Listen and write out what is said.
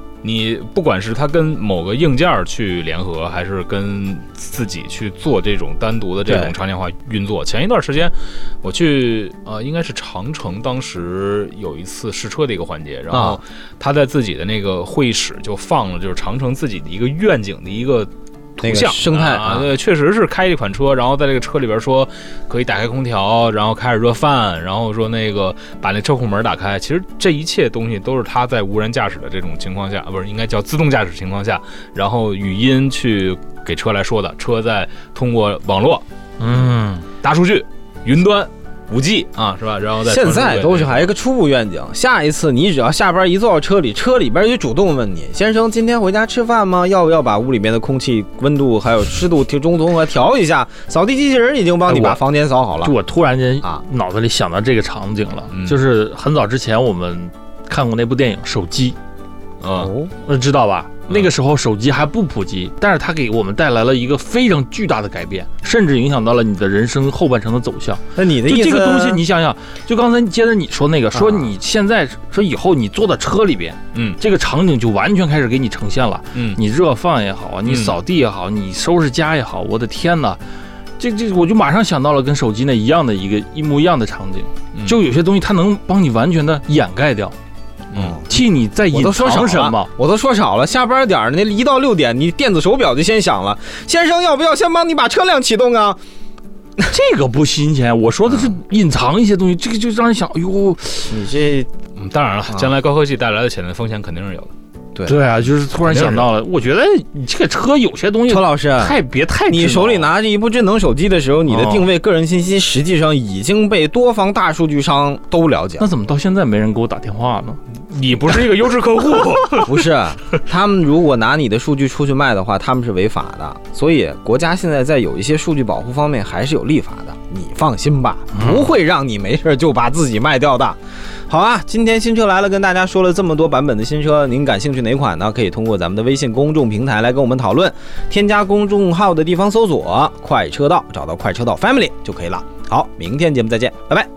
你不管是它跟某个硬件儿去联合，还是跟自己去做这种单独的这对种场景化运作。前一段时间，我去呃，应该是长城，当时有一次试车的一个环节，然后啊他在自己的那个会议室就放了就是长城自己的一个愿景的一个。那个图像生态啊啊，对，确实是开一款车，然后在这个车里边说可以打开空调，然后开始热饭，然后说那个把那车库门打开。其实这一切东西都是他在无人驾驶的这种情况下，啊不是应该叫自动驾驶情况下，然后语音去给车来说的。车在通过网络、嗯，大数据、云端、五 G 啊，是吧？然后再现传输在给都是还一个初步愿景，下一次你只要下班一坐到车里，车里边就主动问你，先生，今天回家吃饭吗？要不要把屋里面的空气温度还有湿度中综合调一下？扫地机器人已经帮你哎我把房间扫好了就我突然间啊，脑子里想到这个场景了，嗯就是很早之前我们看过那部电影《手机嗯哦，》，呃知道吧？那个时候手机还不普及，但是它给我们带来了一个非常巨大的改变，甚至影响到了你的人生后半程的走向。那你的就意思，这个东西，你想想，就刚才接着你说那个，说啊你现在说以后你坐在车里边，嗯这个场景就完全开始给你呈现了。嗯，你热饭也好啊，你嗯扫地也好，你收拾家也好，我的天哪！这这，我就马上想到了跟手机那一样的一个一模一样的场景，嗯就有些东西它能帮你完全的掩盖掉，嗯替你在我隐都说少藏什了 么。，我都说少了。下班点儿那一到六点，你电子手表就先响了。先生，要不要先帮你把车辆启动啊？这个不新鲜，我说的是嗯隐藏一些东西，这个就让人想，哎呦，你这嗯，当然了，啊将来高科技带来的潜在风险肯定是有的。对啊，就是突然想到了，我觉得你这个车有些东西车老师，太别太你手里拿。拿着一部智能手机的时候，你的哦定位、个人信息实际上已经被多方大数据商都了解了那。怎么到现在没人给我打电话呢？你不是一个优质客 户，不是，他们如果拿你的数据出去卖的话，他们是违法的。所以国家现在在有一些数据保护方面还是有立法的，你放心吧，不会让你没事儿就把自己卖掉的。好啊，今天新车来了，跟大家说了这么多版本的新车，您感兴趣哪款呢？可以通过咱们的微信公众平台来跟我们讨论，添加公众号的地方搜索“快车道”，找到“快车道 Family” 就可以了。好，明天节目再见，拜拜。